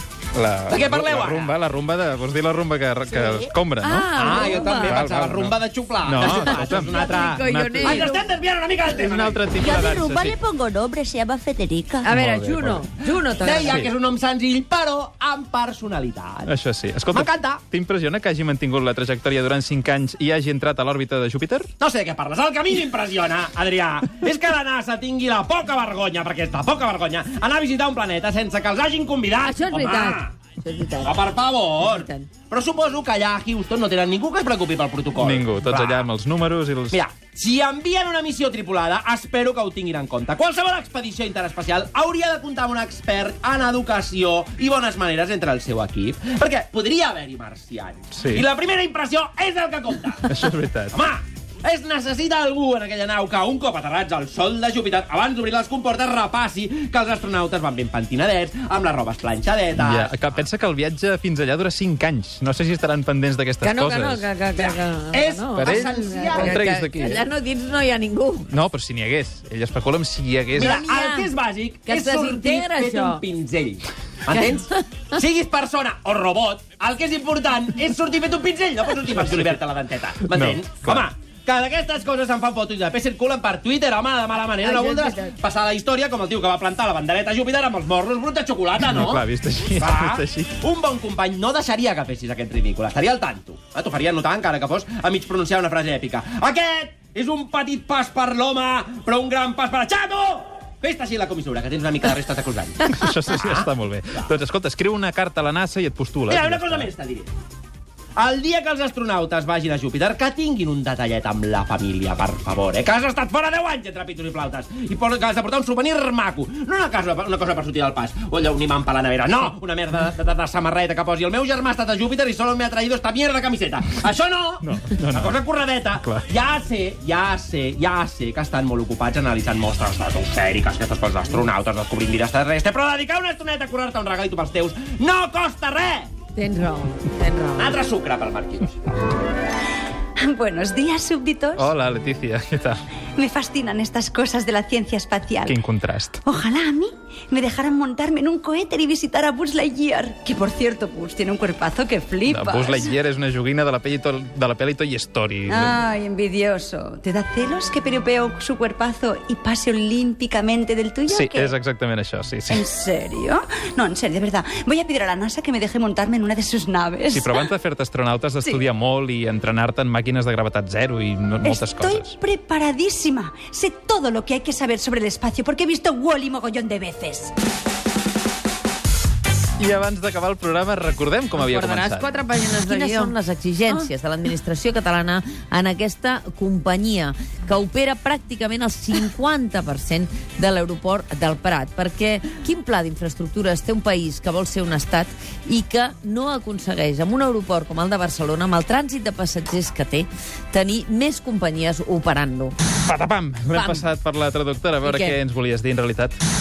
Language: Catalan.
La, De què parleu la ara? rumba, la rumba de... Vols dir la rumba que, que escombra, no? Ah, jo també Val, pensava val, rumba no. de xuplar. No, de xuplar, això escolta'm. és un altre... Un Collonero. altre- Ens estem desviant una mica del És tema. eh? un altre tipus Yo de a mi dansa, rumba sí. le pongo nombre, se llama Federica. A veure, Molt bé, Juno, molt Juno t'agrada. Deia Sí. que és un nom senzill, però amb personalitat. Això sí. Escolta, M'encanta. t'impressiona que hagi mantingut la trajectòria durant 5 anys i hagi entrat a l'òrbita de Júpiter? No sé de què parles. El que a mi m'impressiona, Adrià, és que la NASA tingui la poca vergonya, perquè és la poca vergonya, anar a visitar un planeta sense que els hagin convidat. Això és veritat. Això és Home, veritat. per favor. És veritat. Però suposo que allà a Houston no tenen ningú que es preocupi pel protocol. Ningú, tots Clar. allà amb els números i els... Mira, si envien una missió tripulada, espero que ho tinguin en compte. Qualsevol expedició interespacial hauria de comptar amb un expert en educació i bones maneres entre el seu equip, perquè podria haver-hi marcians. Sí. I la primera impressió és el que compta. Això és veritat. Home, es necessita algú en aquella nau que, un cop aterrats al sol de Júpiter, abans d'obrir les comportes, repassi que els astronautes van ben pentinadets, amb les robes planxadetes... Ja, que pensa que el viatge fins allà dura 5 anys. No sé si estaran pendents d'aquestes Que no, que coses. no, que, que, que, que, que És no. per ell, essencial. no el treguis Que- que- d'aquí. que Allà no dins no hi ha ningú. No, però si n'hi hagués. Ell especula amb si hi hagués... Mira, No n'hi ha. el que és bàsic Que és es sortir desintegra, fet això. un pinzell. M'entens? Siguis persona o robot, el que és important és sortir fet un pinzell. No pots sortir per solivert a la denteta. M'entens? No, clar. home, que d'aquestes coses se'n fan fotos i després circulen per Twitter, home, de mala manera. Això No és voldràs veritat. passar a la història com el tio que va plantar la bandereta a Júpiter amb els morros bruts de xocolata, no? No, clar, vist així, Va, vist així. un bon company no deixaria que fessis aquest ridícul. Estaria al tanto. Eh, T'ho faria notar encara que fos a mig pronunciar una frase èpica. Aquest és un petit pas per l'home, però un gran pas per a Xato! Fes així la comissura, que tens una mica de restes de cruzall. Això sí, sí, està molt bé. Doncs escolta, escriu una carta a la NASA i et postules. Mira, una cosa més te diré. El dia que els astronautes vagin a Júpiter, que tinguin un detallet amb la família, per favor, eh? Que has estat fora 10 anys entre pitos i flautes. I posa- que has de portar un souvenir maco. No una cosa, una cosa per sortir del pas. O allò, un imant per la nevera. No! Una merda de, de, de samarreta que posi. El meu germà ha estat a Júpiter i solo m'he atraído esta mierda de camiseta. Això no! No, no, Una cosa corredeta. Clar. Ja sé, ja sé, ja sé que estan molt ocupats analitzant mostres estratosfèriques, aquestes coses d'astronautes, descobrint vides terrestres, però dedicar una estoneta a curar-te un regalito pels teus no costa res! Tens raó, tens raó. Altre sucre pel Marquinhos. Buenos días, súbditos. Hola, Letícia, què tal? Me fascinan estas cosas de la ciencia espacial. Quin contrast. Ojalá a mí me dejaran montarme en un cohete y visitar a Buzz Lightyear. Que por cierto, Buzz tiene un cuerpazo que La flipas. Buzz Lightyear és una joguina de la peli, to, de la peli Toy Story. Ah. Ay, envidioso. ¿Te da celos que peripeo su cuerpazo y pase olímpicamente del tuyo? sí, o qué? és exactament això, sí, sí. ¿En serio? No, en serio, de verdad. Voy a pedir a la NASA que me deje montarme en una de sus naves. Sí, però abans de fer-te astronauta has d'estudiar molt i entrenar-te en màquines de gravetat zero i no, moltes Estoy coses. preparadísima. Sé todo lo que hay que saber sobre el espacio porque he visto Wall-E mogollón de veces. I abans d'acabar el programa recordem com havia Guardaràs començat. quatre pàgines de Quines són les exigències de l'administració catalana en aquesta companyia que opera pràcticament el 50% de l'aeroport del Prat? Perquè quin pla d'infraestructures té un país que vol ser un estat i que no aconsegueix amb un aeroport com el de Barcelona, amb el trànsit de passatgers que té, tenir més companyies operant-lo? Patapam! L'hem Pam. passat per la traductora a veure I què? què ens volies dir en realitat.